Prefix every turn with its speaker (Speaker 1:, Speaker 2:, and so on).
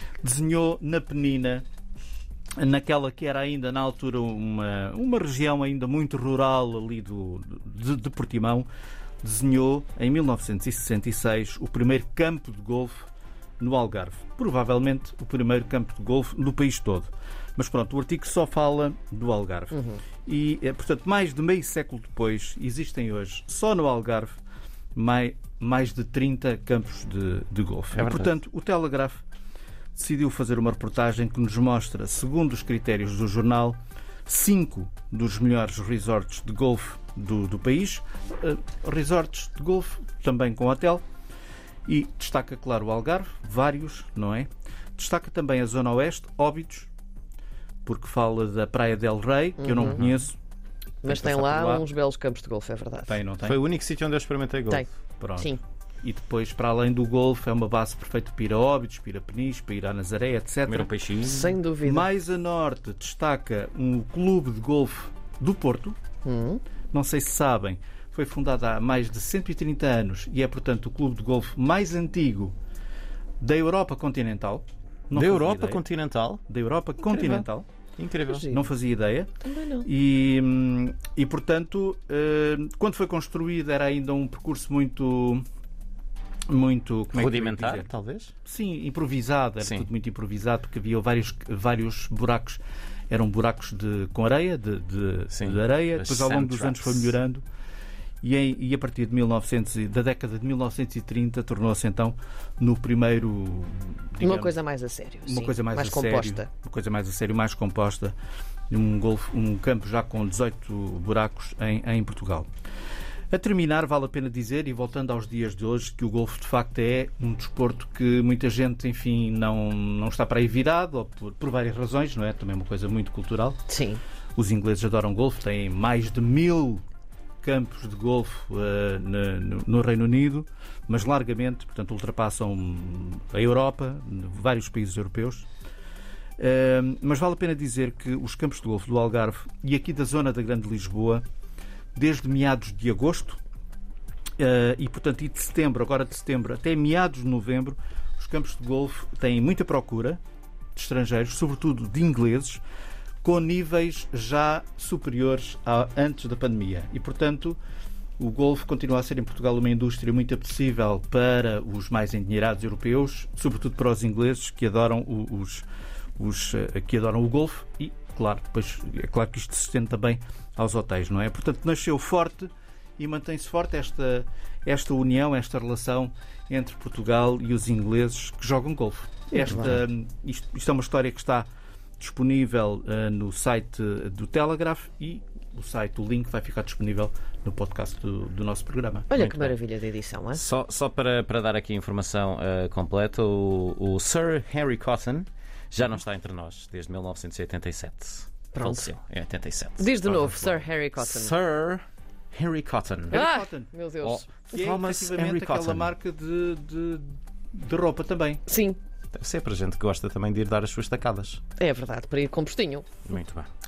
Speaker 1: Desenhou na penina, naquela que era ainda na altura uma, uma região ainda muito rural ali do, de, de Portimão, desenhou em 1966 o primeiro campo de golfe no Algarve. Provavelmente o primeiro campo de golfe no país todo. Mas pronto, o artigo só fala do Algarve.
Speaker 2: Uhum.
Speaker 1: E, eh, portanto, mais de meio século depois, existem hoje, só no Algarve, mai- mais, de 30 campos de, de golfe.
Speaker 2: É
Speaker 1: E,
Speaker 2: verdade.
Speaker 1: portanto, o Telegraph decidiu fazer uma reportagem que nos mostra, segundo os critérios do jornal, cinco dos melhores resorts de golfe do, do país. Eh, resorts de golfe, também com hotel. E destaca, claro, o Algarve, vários, não é? Destaca também a Zona Oeste, Óbidos, porque fala da Praia del Rei, que eu
Speaker 2: Uhum.
Speaker 1: não conheço.
Speaker 3: Mas
Speaker 1: que
Speaker 3: tem
Speaker 1: passar
Speaker 3: lá,
Speaker 1: por lá.
Speaker 3: uns belos campos de golfe, é verdade.
Speaker 1: Tem, não tem?
Speaker 2: Foi o único sítio onde eu experimentei golfe.
Speaker 3: Tem.
Speaker 1: Pronto.
Speaker 3: Sim.
Speaker 1: E depois, para além do Golfo, é uma base perfeita para ir a Óbidos, para ir a Peniche, para ir a Nazaré, etc.
Speaker 2: Comer um peixinho.
Speaker 3: Sem dúvida.
Speaker 1: Mais a norte destaca um clube de golfe do Porto. Não sei se sabem, foi fundado há mais de 130 anos e é, portanto, o clube de golfe mais antigo da Europa continental. Não
Speaker 2: Da
Speaker 1: fazia
Speaker 2: Europa
Speaker 1: ideia.
Speaker 2: continental.
Speaker 1: Da Europa continental.
Speaker 2: Incrível.
Speaker 3: Sim.
Speaker 1: Não fazia ideia.
Speaker 3: Também não.
Speaker 1: E, hum, e portanto, hum, quando foi construído era ainda um percurso muito. Muito. Como é que eu ia
Speaker 2: Rudimentar,
Speaker 1: dizer?
Speaker 2: talvez.
Speaker 1: Sim, improvisado, era
Speaker 2: Sim.
Speaker 1: tudo muito improvisado, porque havia vários, vários buracos, eram buracos de, com areia, de, de-
Speaker 2: Sim,
Speaker 1: de areia,
Speaker 2: as
Speaker 1: depois ao longo
Speaker 2: sand
Speaker 1: dos anos foi
Speaker 2: traps.
Speaker 1: melhorando. E, em- e a partir de 1900, e- da década de 1930 tornou-se então no primeiro. digamos,
Speaker 3: Uma coisa mais a sério.
Speaker 1: uma
Speaker 3: sim.
Speaker 1: coisa mais, a sério,
Speaker 3: composta.
Speaker 1: uma coisa mais a sério, mais composta, um, golfo, um campo já com 18 buracos em, em Portugal. A terminar, vale a pena dizer, e voltando aos dias de hoje, que o golfe de facto é um desporto que muita gente, enfim, não, não está para aí virado, ou por, por várias razões, não é? Também uma coisa muito cultural.
Speaker 3: Sim.
Speaker 1: Os ingleses adoram golfe, têm mais de mil campos de golfe eh, na- no, no Reino Unido, mas largamente, portanto, ultrapassam a Europa, vários países europeus. Eh, mas vale a pena dizer que os campos de golfe do Algarve e aqui da zona da Grande Lisboa, desde meados de agosto eh, e, portanto, e de setembro, agora de setembro até meados de novembro, os campos de golfe têm muita procura de estrangeiros, sobretudo de ingleses, com níveis já superiores a antes da pandemia. E, portanto, O Golfo continua a ser em Portugal uma indústria muito apetecível para os mais endinheirados europeus, sobretudo para os ingleses que adoram o- os, os, eh, que adoram o Golfo e, claro, depois é claro que isto se estende também aos hotéis, não é? Portanto, nasceu forte e mantém-se forte esta, esta união, esta relação entre Portugal e os ingleses que jogam golfe. Esta, isto, isto é uma história que está disponível eh, no site do Telegraph e o site, o link, vai ficar disponível no podcast do, do nosso programa.
Speaker 3: Olha
Speaker 1: Muito
Speaker 3: que
Speaker 1: bem.
Speaker 3: maravilha de edição, é?
Speaker 2: Só, só para, para dar aqui a informação eh, completa, o, o Sir Harry Cotton já não está entre nós desde 1987.
Speaker 3: Pronto.
Speaker 2: Faleceu em 87.
Speaker 3: Diz de
Speaker 2: Pronto.
Speaker 3: novo, Sir Harry Cotton.
Speaker 2: Sir Harry Cotton.
Speaker 3: Ah,
Speaker 1: Cotton.
Speaker 3: meu
Speaker 2: Oh,
Speaker 3: Deus.
Speaker 1: Que é,
Speaker 2: Thomas
Speaker 1: efetivamente,
Speaker 2: Henry
Speaker 1: aquela
Speaker 2: Cotton.
Speaker 1: marca de, de, de roupa também.
Speaker 3: Sim,
Speaker 2: Deve ser para gente que gosta também de ir dar as suas tacadas.
Speaker 3: é verdade, para ir com postinho.
Speaker 2: Muito bem.